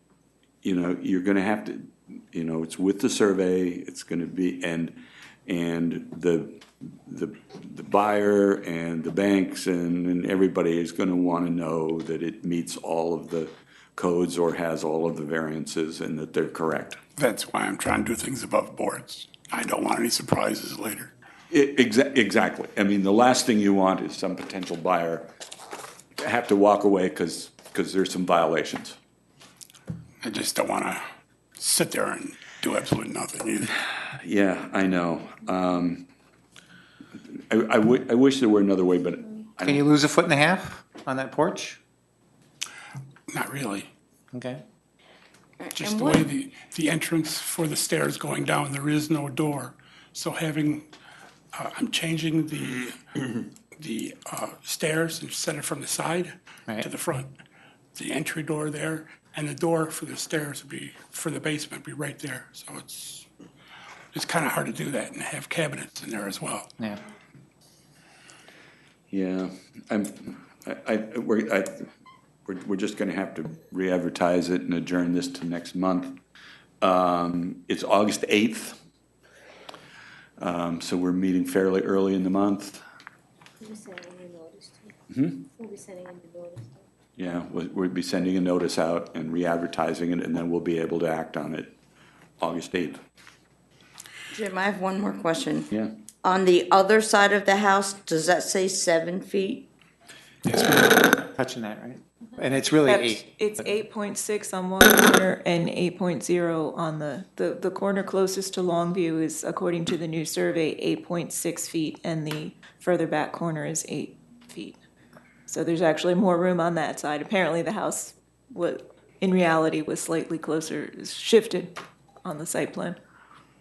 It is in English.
you know, you're gonna have to, you know, it's with the survey, it's gonna be, and, and the, the, the buyer and the banks and, and everybody is gonna wanna know that it meets all of the codes or has all of the variances and that they're correct. That's why I'm trying to do things above boards. I don't want any surprises later. E- exa- Exactly. I mean, the last thing you want is some potential buyer to have to walk away because, because there's some violations. I just don't want to sit there and do absolutely nothing either. Yeah, I know. Um, I, I wi- I wish there were another way, but I Can you lose a foot and a half on that porch? Not really. Okay. Just the way the, the entrance for the stairs going down, there is no door. So having, uh, I'm changing the, the uh, stairs and set it from the side Right. to the front. The entry door there and the door for the stairs would be, for the basement would be right there. So it's, it's kind of hard to do that and have cabinets in there as well. Yeah. Yeah, I'm, I, I, we're, I, we're, we're just gonna have to re-advertise it and adjourn this to next month. Um, it's August eighth. Um, so we're meeting fairly early in the month. We'll be sending a notice to We'll be sending a notice to Yeah, we- we'd be sending a notice out and re-advertising it, and then we'll be able to act on it August eighth. Jim, I have one more question. Yeah. On the other side of the house, does that say seven feet? Touching that, right? And it's really That's- eight. It's eight point six on one corner and eight point zero on the, the, the corner closest to Longview is, according to the new survey, eight point six feet, and the further back corner is eight feet. So there's actually more room on that side. Apparently, the house wa, in reality, was slightly closer, shifted on the site plan.